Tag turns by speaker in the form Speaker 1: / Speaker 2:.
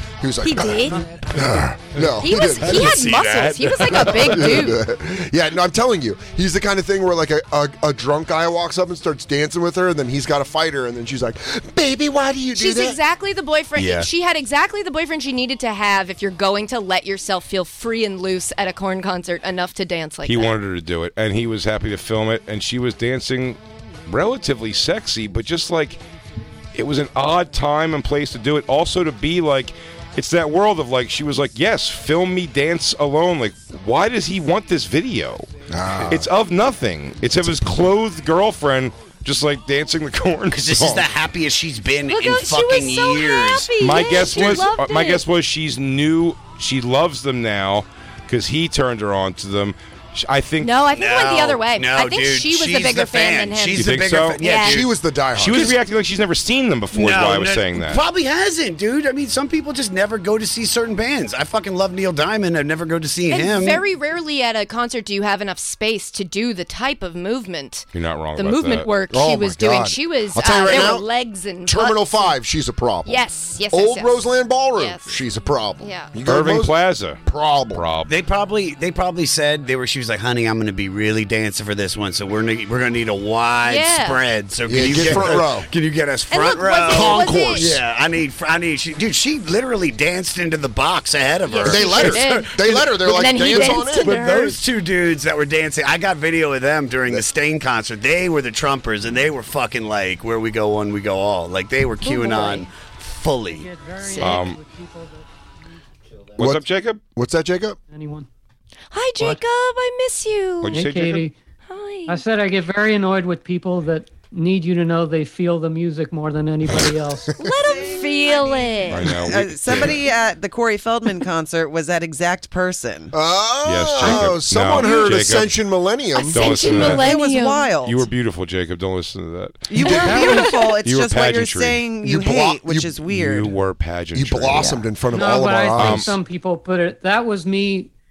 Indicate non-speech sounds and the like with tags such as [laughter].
Speaker 1: He was like,
Speaker 2: He did.
Speaker 1: [laughs] No,
Speaker 2: He was.
Speaker 1: didn't.
Speaker 2: He had
Speaker 3: see
Speaker 2: muscles.
Speaker 3: that.
Speaker 2: He was like a
Speaker 4: [laughs]
Speaker 2: big dude.
Speaker 1: [laughs] yeah, no, I'm telling you, he's the kind of thing where like a, a, a drunk guy walks up and starts dancing with her, and then he's got to fight her, and then she's like, "Baby, why do you do
Speaker 2: She's
Speaker 1: that?"
Speaker 2: exactly the boyfriend.
Speaker 4: Yeah.
Speaker 2: She had exactly the boyfriend she needed to have if you're going to let yourself feel free and loose at a corn concert enough to dance like
Speaker 4: He
Speaker 2: that.
Speaker 4: wanted her to do it, and he was happy to film it, and she was dancing relatively sexy, but just like it was an odd time and place to do it. Also, to be like, it's that world of like, she was like, yes, film me dance alone. Like, why does he want this video? It's of nothing. It's of his clothed girlfriend just like dancing the [laughs] corn.
Speaker 3: Because this is the happiest she's been
Speaker 2: Look
Speaker 3: in
Speaker 2: out, she
Speaker 3: fucking
Speaker 2: was so
Speaker 3: years.
Speaker 2: happy.
Speaker 4: My
Speaker 2: Yeah,
Speaker 4: guess
Speaker 2: she
Speaker 4: was uh,
Speaker 2: loved
Speaker 4: my
Speaker 2: it.
Speaker 4: guess was she's new. She loves them now because he turned her on to them. Sh- I think
Speaker 2: No, I think it went the
Speaker 3: No,
Speaker 2: other way.
Speaker 3: no,
Speaker 2: I think
Speaker 3: dude,
Speaker 2: she was
Speaker 3: she's
Speaker 2: the bigger fan. than him.
Speaker 3: She's
Speaker 4: You
Speaker 3: the
Speaker 4: think
Speaker 3: bigger
Speaker 4: so?
Speaker 3: fan. Yeah,
Speaker 2: Yeah.
Speaker 3: dude.
Speaker 1: she was the diehard.
Speaker 4: she was reacting like she's never seen them before. is why I was
Speaker 3: no,
Speaker 4: saying that.
Speaker 3: Probably hasn't, dude. I mean, some people just never go to see certain bands. I fucking love Neil Diamond. I never go to see
Speaker 2: And
Speaker 3: him.
Speaker 2: very rarely at a concert do you have enough space to do the type of movement.
Speaker 4: You're not wrong
Speaker 2: The
Speaker 4: about
Speaker 2: movement
Speaker 4: that.
Speaker 2: work
Speaker 1: Oh my
Speaker 2: she was doing.
Speaker 1: God.
Speaker 2: She was.
Speaker 1: I'll tell you
Speaker 2: uh,
Speaker 1: right
Speaker 2: there
Speaker 1: now,
Speaker 2: were legs and
Speaker 1: Terminal
Speaker 2: butts and-
Speaker 1: Five. She's a problem.
Speaker 2: Yes, yes, yes,
Speaker 1: Old
Speaker 2: yes.
Speaker 1: Roseland Ballroom.
Speaker 2: Yes.
Speaker 1: She's a problem.
Speaker 2: Yeah.
Speaker 1: You go to
Speaker 4: Irving
Speaker 1: Rose-
Speaker 4: Plaza.
Speaker 1: Problem.
Speaker 4: Prob.
Speaker 3: They probably they probably said they were. She was like, "Honey, I'm going to be really dancing for this one, so we're gonna, we're going to need a wide
Speaker 2: Yeah.
Speaker 3: spread. So can
Speaker 1: Yeah,
Speaker 3: you
Speaker 1: get front
Speaker 3: us-
Speaker 1: row.
Speaker 3: Can you get us
Speaker 2: And
Speaker 3: front
Speaker 2: look,
Speaker 3: row?
Speaker 2: was it- was
Speaker 1: Concourse.
Speaker 2: it-
Speaker 3: Yeah, I need I need. She, dude, she literally danced into the box ahead of her.
Speaker 2: Yes,
Speaker 1: They let her.
Speaker 2: She did.
Speaker 1: They let her. They're
Speaker 2: And
Speaker 1: like,
Speaker 2: then he
Speaker 1: dance on
Speaker 2: danced
Speaker 1: it.
Speaker 2: to
Speaker 3: But those two dudes that were dancing, I got video of them during the Stain concert. They were the trumpers, and they were fucking like, "Where we go one, we go all." Like they were queuing
Speaker 2: Oh, boy.
Speaker 3: on fully.
Speaker 4: Um, what's
Speaker 1: What-
Speaker 4: up, Jacob?
Speaker 1: What's that, Jacob?
Speaker 2: Hi, Jacob. I miss you.
Speaker 4: What'd you say, Jacob?
Speaker 2: Hi.
Speaker 5: said I get very annoyed with people that need you to know they feel the music more than
Speaker 4: [laughs]
Speaker 5: anybody else.
Speaker 2: Let him feel it.
Speaker 4: I know.
Speaker 6: Uh,
Speaker 4: we-
Speaker 6: somebody at the Corey Feldman concert was that exact person.
Speaker 1: Oh,
Speaker 4: Jacob.
Speaker 1: someone
Speaker 4: No,
Speaker 1: heard
Speaker 4: Jacob.
Speaker 1: Ascension Millennium.
Speaker 4: Don't listen to that.
Speaker 6: It was wild.
Speaker 4: [laughs] You were beautiful, Jacob. Don't listen to that.
Speaker 6: You were beautiful. It's
Speaker 4: You were
Speaker 6: just what you're
Speaker 4: pageantry.
Speaker 6: saying
Speaker 1: You
Speaker 6: you,
Speaker 1: blo-
Speaker 6: hate, which
Speaker 1: you-
Speaker 6: is weird.
Speaker 4: You were pageantry.
Speaker 1: You blossomed in front of
Speaker 5: no,
Speaker 1: all of
Speaker 5: but
Speaker 1: our
Speaker 5: I think
Speaker 1: eyes.
Speaker 5: some people put it. That was me.